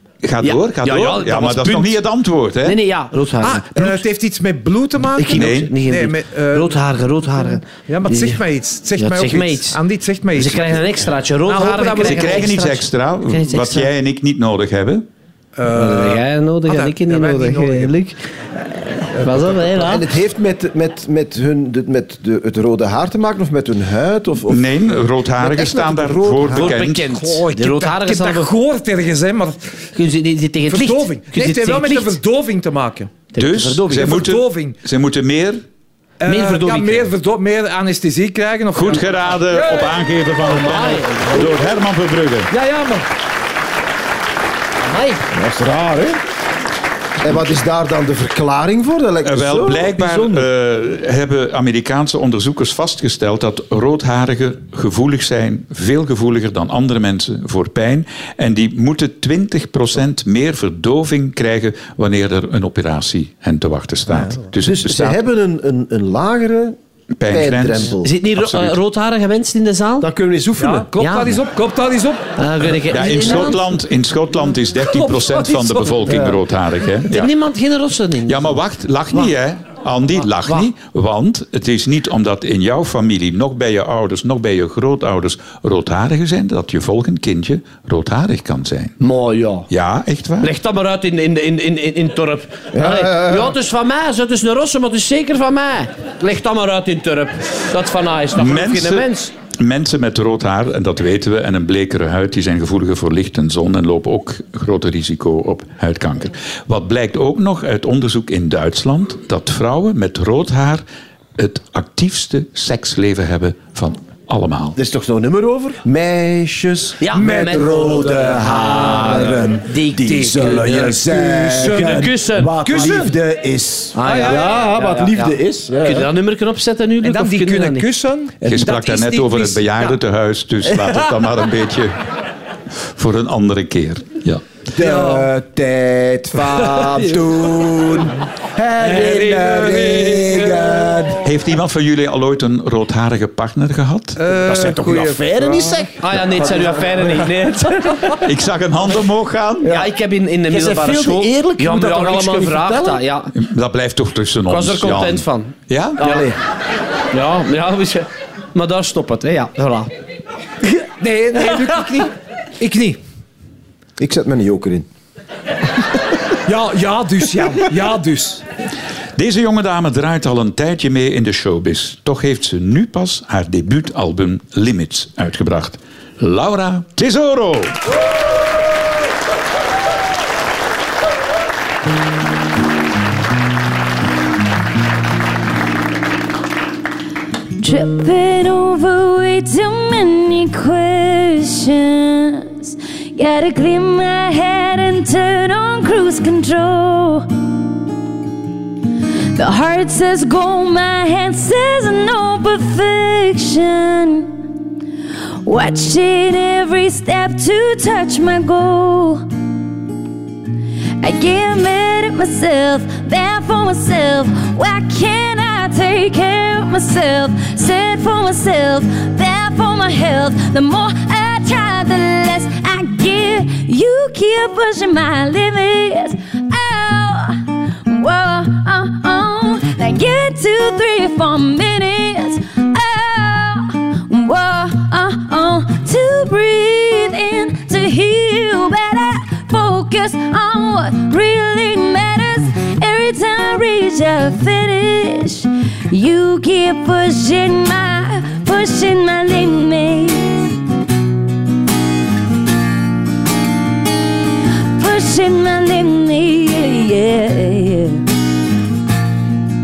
Ga Ja. door, ga Ja, door. ja, Ja, dat maar was dat is nog punt. niet het antwoord, hè? Nee, nee, ja, roodharigen. Ah, eh, het heeft iets met bloed te maken? ik ging nee. ook- niet geen Ah, Nee, bloed. met, eh, roodharigen, roodharigen. Ja, maar het zegt mij iets. Het zegt Ja, het mij ook zegt mij iets. iets. Dus Andy, het zegt mij iets. Nou, Ze krijgen een extraatje. hopen dat Roodharigen we- Ze krijgen iets extra, Krijgen iets wat extra. jij en ik niet nodig hebben. Dat eh, heb Eh, jij nodig ah, en dat- ik niet dat wij niet nodig. nodig hebben. Luc. Pas op, hè. En laat. het heeft met, met, met, hun, de- met de, het rode haar te maken of met hun huid? Of, of... Nee, roodharigen Echt met staan een daarvoor roodhaar- bekend. Goh, ik De heb roodharigen dat- staan Ik heb dat gehoord ergens, hè, maar Kun je die, die tegen het licht? verdoving. Kun Nee, je het heeft tegen wel met het de licht? verdoving te maken. Dus zij De moeten, verdoving. zij moeten meer Eh, Meer verdoving Ja, meer, krijgen. verdo- meer anesthesie krijgen. Of goed geraden op aangeven van een man door Herman Verbrugge. Ja, ja, maar... Amai. Dat is raar, hè? En wat is daar dan de verklaring voor? Dat lijkt me Eh, zo Wel, blijkbaar bijzonder. eh, hebben Amerikaanse onderzoekers vastgesteld dat roodharigen gevoelig zijn, veel gevoeliger dan andere mensen voor pijn. En die moeten 20% meer verdoving krijgen wanneer er een operatie hen te wachten staat. Dus, het Dus ze bestaat hebben een, een, een lagere Pijngrens. pijndrempel. Zit niet ro- Absoluut. eh, roodharige mensen in de zaal? Dan kunnen we eens oefenen. Ja, klopt Ja. dat eens op, klopt dat eens op. Ah, weet ik- Ja, in Schotland, in Schotland is 13% van de bevolking roodharig. Hè? Zit Ja. niemand geen rossen in? ja, maar wacht, lach niet hè. Andy, lach niet. Want het is niet omdat in jouw familie, nog bij je ouders, nog bij je grootouders roodharigen zijn, dat je volgend kindje roodharig kan zijn. Mooi, ja. Ja, echt waar. Leg dat maar uit in, in, in, in, in, in het dorp. Allee. Ja, het is van mij. zo, Het is een rosse, maar het is zeker van mij. Leg dat maar uit in het dorp. Dat is van mij is. Dat is geen mens. mensen met rood haar, en dat weten we, en een blekere huid, die zijn gevoeliger voor licht en zon en lopen ook groter risico op huidkanker. Wat blijkt ook nog uit onderzoek in Duitsland, dat vrouwen met rood haar het actiefste seksleven hebben van Allemaal. Er is toch zo'n nummer over? Meisjes Ja, met, met rode haren, die- die, die zullen je kunnen zeggen kunnen kussen. wat Kussen? liefde is. Ah, ja. wat ja, liefde ja. is. Ja, Kun je ja. dat nummer opzetten nu? Luc, En dan of die kun je dat kunnen niet? kussen. Je sprak daar daarnet over het bejaardentehuis, dus laat het dan maar een beetje voor een andere keer. Ja. De tijd van toen, herinneringen. Heeft iemand van jullie al ooit een roodharige partner gehad? Dat zijn toch een affaire, niet zeg? Ah ja, nee, het zijn uw affaire niet. Nee, het- Ik zag een hand omhoog gaan. Ja, ik heb in, in de bent middelbare veel te school... eerlijk, je ja, moet maar dat ja, toch niks allemaal kunnen gevraagd. vertellen? dat, Ja. Dat blijft toch tussen Ik ons, was er content Jan. van. Ja? Ja, ja, ja weet je. maar daar stopt het. Hè. Ja, voilà. Nee, nee, Luc, ik niet. Ik niet. Ik zet mijn joker in. Ja, ja dus, ja. Ja dus. Deze jonge dame draait al een tijdje mee in de showbiz. Toch heeft ze nu pas haar debuutalbum Limits uitgebracht. Laura Tesoro. Tripping over way too many questions. Gotta clear my head and turn on cruise control. The heart says go, my hand says no perfection. Watching every step to touch my goal. I get mad at myself, bad for myself. Why can't I take care of myself? Sad for myself, bad for my health. The more I try, the less I give. You keep pushing my limits. Oh, whoa, oh, oh. Like get two, three, four minutes. Oh, whoa, oh, oh. To breathe in, to heal better. Focus on what really matters. Every time I reach a finish, you keep pushing my, pushing my limits. Pushing my limits, yeah, yeah.